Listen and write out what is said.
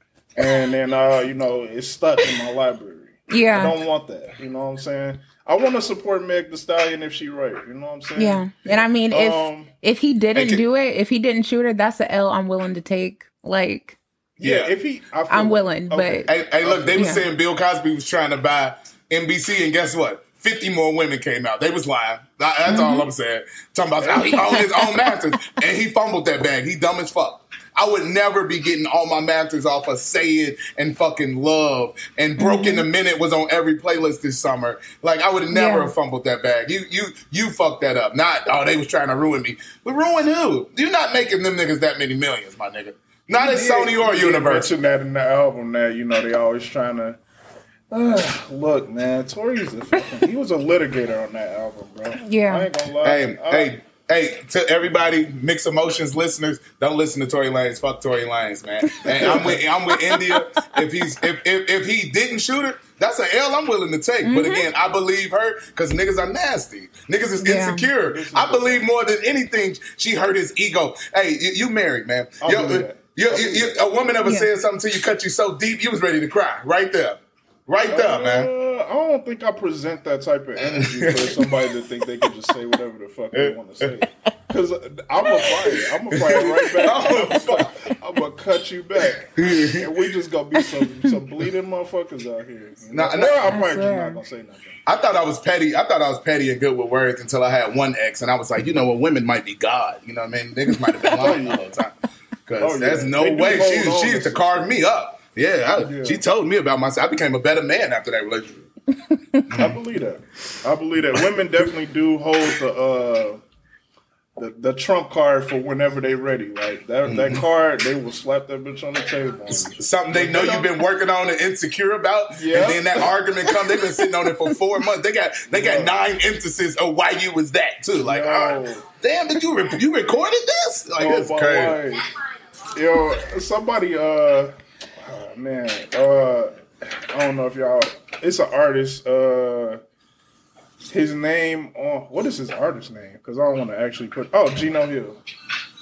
And then, uh, you know, it's stuck in my library. Yeah. I don't want that. You know what I'm saying? I want to support Meg Thee Stallion if she right. You know what I'm saying? Yeah. And I mean, if Um, if he didn't do it, if he didn't shoot her, that's the L I'm willing to take. Like, Yeah. Yeah. If he, I feel, I'm willing, okay. but Hey, hey look, they were Yeah. saying Bill Cosby was trying to buy NBC, and guess what? 50 more women came out. They was lying. That- That's all mm-hmm. I'm saying. Talking about how he owned his own masters, and he fumbled that bag. He dumb as fuck. I would never be getting all my masters off of Say It and fucking Love and Broken mm-hmm. A Minute was on every playlist this summer. Like I would have never Yeah. have fumbled that bag. You you you fucked that up. Not oh they was trying to ruin me. But ruin who? You're not making them niggas that many millions, my nigga. Not at Sony or Yeah, Universal. Mention that in the album that you know they always trying to. Uh, look, man, Tory's a fucking. He was a litigator on that album, bro. Yeah. I ain't gonna lie. Hey, I- hey, hey, to everybody, mixed emotions listeners, don't listen to Tory Lanez. Fuck Tory Lanez, man. And I'm with I'm with India. If he's if, if if he didn't shoot her, that's an L I'm willing to take. But again, I believe her because niggas are nasty. Niggas is Yeah. insecure. I believe more than anything she hurt his ego. Hey, you, you married, man. I'll Yo, that. You- you- you- a woman ever Yeah. said something to you, cut you so deep, you was ready to cry right there, right there, man. Uh, I don't think I present that type of energy for somebody to think they can just say whatever the fuck they want to say. Because I'm a fight. I'm a fight right back. I'm gonna cut you back, and we just gonna be some some bleeding motherfuckers out here. You know? Nah, nah. I'm probably not gonna say nothing. I thought I was petty. I thought I was petty and good with words until I had one ex, and I was like, you know what, women might be God. You know what I mean? Niggas might have been lying the whole time. Because Oh, yeah. there's no They way she she used to carve me up. Yeah, I- Yeah. she told me about myself. I became a better man after that relationship. I believe that. I believe that women definitely do hold the uh the, the trump card for whenever they're ready. Like that that Mm-hmm. card, they will slap that bitch on the table. on. Something they know you've been working on and insecure about, Yeah. and then that argument comes. They've been sitting on it for four months. They got they got Yeah. nine instances of why you was that too. Like, Yo. ah, damn, did you re- you recorded this? Like, Oh, that's crazy. wife. Yo, somebody, uh, uh, man, uh, I don't know if y'all. It's an artist. Uh, his name on what is his artist name? Because I don't want to actually put. Oh, Gino Hill.